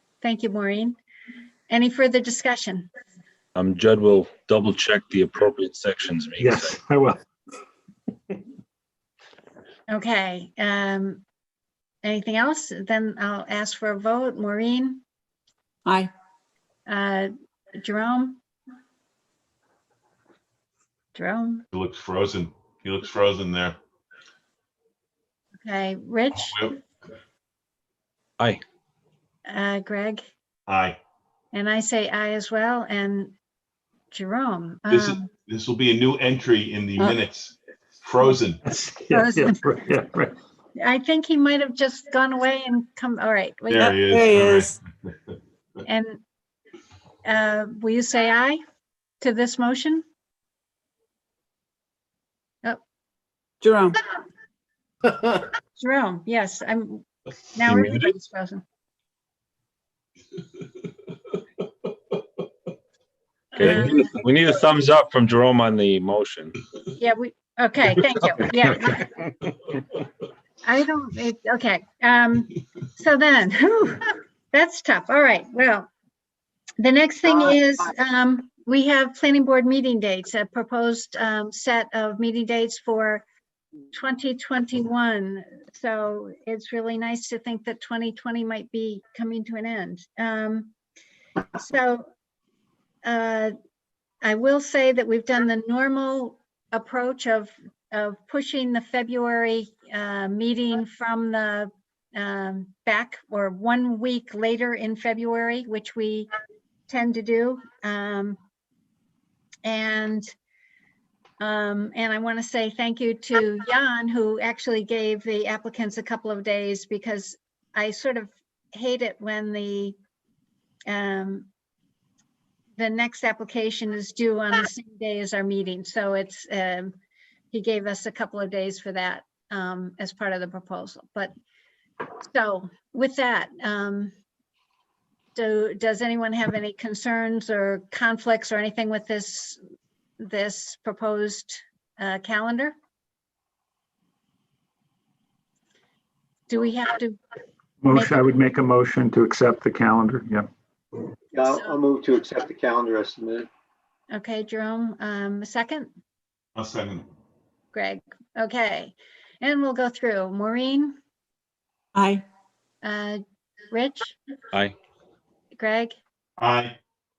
Thank you, Maureen. Any further discussion? Um, Judd will double check the appropriate sections. being sent. Yes, I will. Okay. um, Anything else? Then I'll ask for a vote. Maureen, aye. uh, Jerome? Jerome, He looks frozen. He looks frozen there. okay. Rich, Yep. Aye. uh, Greg, Aye. and I say aye as well, and Jerome. This is- um, This will be a new entry in the Uh. minutes. Frozen. Yes, yeah, yeah, right, yeah, right. I think he might have just gone away and come, all right. wait, There he is. There he All is. right. And uh, will you say aye to this motion? Oh. Jerome, Jerome, yes, I'm, You now muted? everybody's frozen. Okay, we need a- we need a thumbs up from Jerome on the motion. Yeah, we, okay, thank you. Yeah. I don't, it- okay, um, so then, whew, that's tough. All right, well. The next thing is, um, we have planning board meeting dates, a proposed, um, set of meeting dates for twenty twenty-one. So it's really nice to think that twenty twenty might be coming to an end. Um, so, uh, I will say that we've done the normal approach of, of pushing the February uh, meeting from the um, back or one week later in February, which we tend to do. Um, And, um, and I want to say thank you to Jan, who actually gave the applicants a couple of days because I sort of hate it when the um, the next application is due on the same day as our meeting, so it's, um, he gave us a couple of days for that, um, as part of the proposal, but, so, with that, um, do, does anyone have any concerns or conflicts or anything with this, this proposed, uh, calendar? Do we have to, Motion, I would make a motion to accept the calendar, yeah. Yeah, I'll I'll move to accept the calendar as submitted. okay, Jerome, um, a second? I'll second. Greg. Okay, and we'll go through. Maureen, aye. uh, Rich? Aye. Greg, Aye.